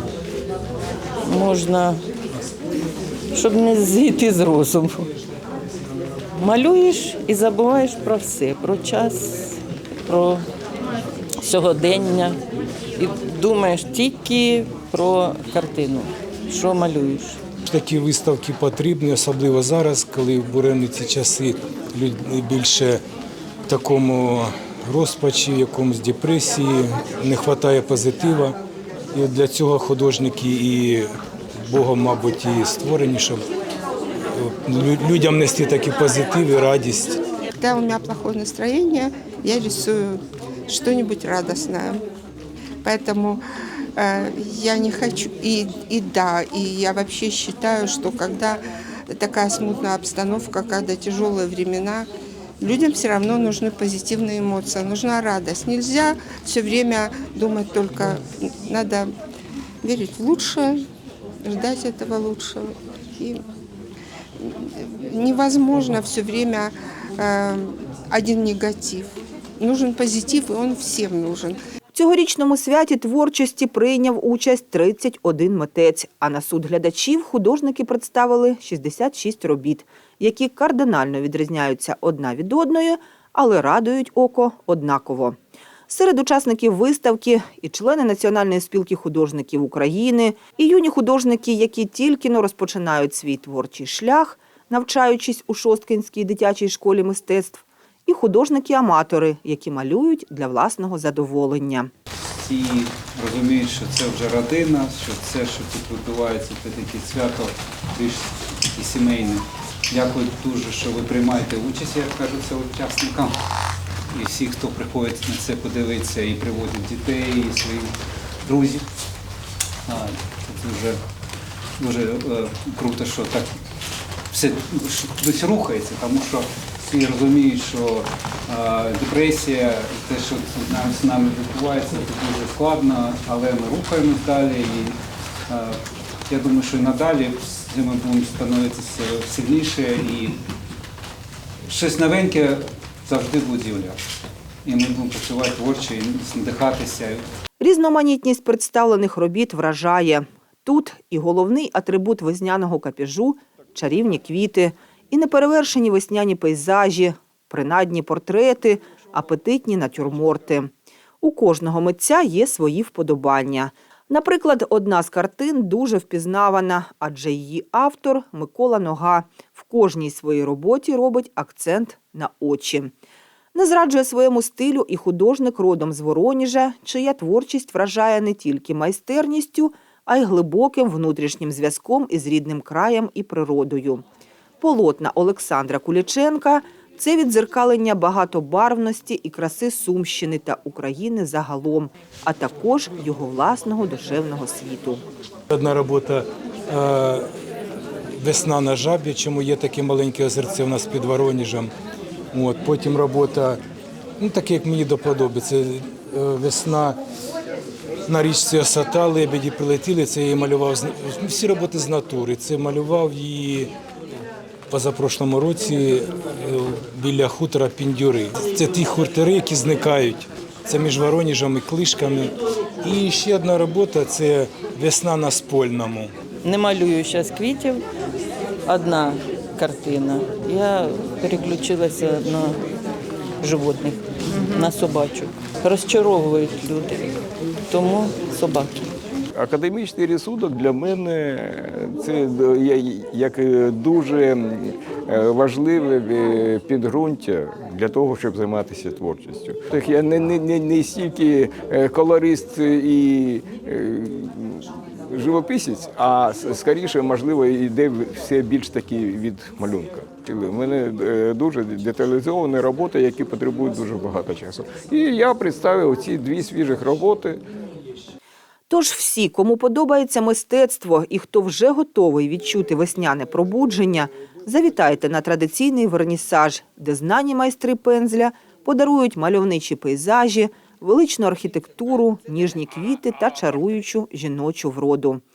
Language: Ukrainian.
Можна, щоб не зійти з розуму. Малюєш і забуваєш про все, про час, про сьогодення. І думаєш тільки про картину, що малюєш. Такі виставки потрібні, особливо зараз, коли в буремні ці часи люди більше в такому розпачі, якомусь депресії, не вистачає позитива. І Для цього художники і Богом, мабуть, і створені, щоб е, людям нести такий позитив і радість. Когда у меня плохое настроение, я рисую что-нибудь радостное. Поэтому э, я не хочу. И, и да, и я вообще считаю, что когда такая смутная обстановка, когда тяжелые времена, людям все равно нужны позитивные эмоции, нужна радость. Нельзя все время думать только, надо верить в лучшее, ждать этого лучшего. И невозможно все время э, один негатив. Нужен позитив, и он всем нужен. Цьогорічному святі творчості прийняв участь 31 митець, а на суд глядачів художники представили 66 робіт, які кардинально відрізняються одна від одної, але радують око однаково. Серед учасників виставки і члени Національної спілки художників України, і юні художники, які тільки но розпочинають свій творчий шлях, навчаючись у Шосткинській дитячій школі мистецтв, і художники-аматори, які малюють для власного задоволення. всі розуміють, що це вже родина, що це, що тут відбувається, це таке свято більш і сімейне. Дякую дуже, що ви приймаєте участь, я кажу це учасникам. І всі, хто приходить на це подивитися і приводять дітей, і своїх друзів. Це дуже, дуже круто, що так все рухається, тому що всі розуміють, що депресія, те, що з нами, відбувається, це дуже складно, але ми рухаємось далі. І я думаю, що і надалі ми будемо становитися сильніше і щось новеньке завжди з'являтися. І ми будемо працювати творчо і надихатися. Різноманітність представлених робіт вражає. Тут і головний атрибут весняного капіжу – чарівні квіти, і неперевершені весняні пейзажі, принадні портрети, апетитні натюрморти. У кожного митця є свої вподобання. Наприклад, одна з картин дуже впізнавана, адже її автор Микола Нога в кожній своїй роботі робить акцент на очі. Не зраджує своєму стилю і художник родом з Вороніжа, чия творчість вражає не тільки майстерністю, а й глибоким внутрішнім зв'язком із рідним краєм і природою. Полотна Олександра Куліченка це відзеркалення багатобарвності і краси Сумщини та України загалом, а також його власного душевного світу. Одна робота е, весна на жабі, чому є таке маленьке озерце у нас під Воронежем. От, потім робота, ну таке, як мені до подоби, це е, весна на річці Осата, лебеді прилетіли, це я її малював з- всі роботи з натури. Це малював її позапрошлому році е, біля хутора Піндюри. Це ті хутори, які зникають. Це між Воронежем Клишками. І ще одна робота це весна на Спольному. Не малюю зараз квітів, одна картина. Я переключилася на животних, на собачок. Розчаровують люди, тому собаки. Академічний рисунок для мене це е, як е, дуже е, важливе е, підґрунтя для того, щоб займатися творчістю. Так я не, не, не, не стільки е, колорист і е, живописець, а скоріше, можливо, йде все більш таки від малюнка. У мене е, дуже деталізовані роботи, які потребують дуже багато часу. І я представив ці дві свіжих роботи. Тож всі, кому подобається мистецтво і хто вже готовий відчути весняне пробудження, завітайте на традиційний вернісаж, де знані майстри пензля подарують мальовничі пейзажі, величну архітектуру, ніжні квіти та чаруючу жіночу вроду.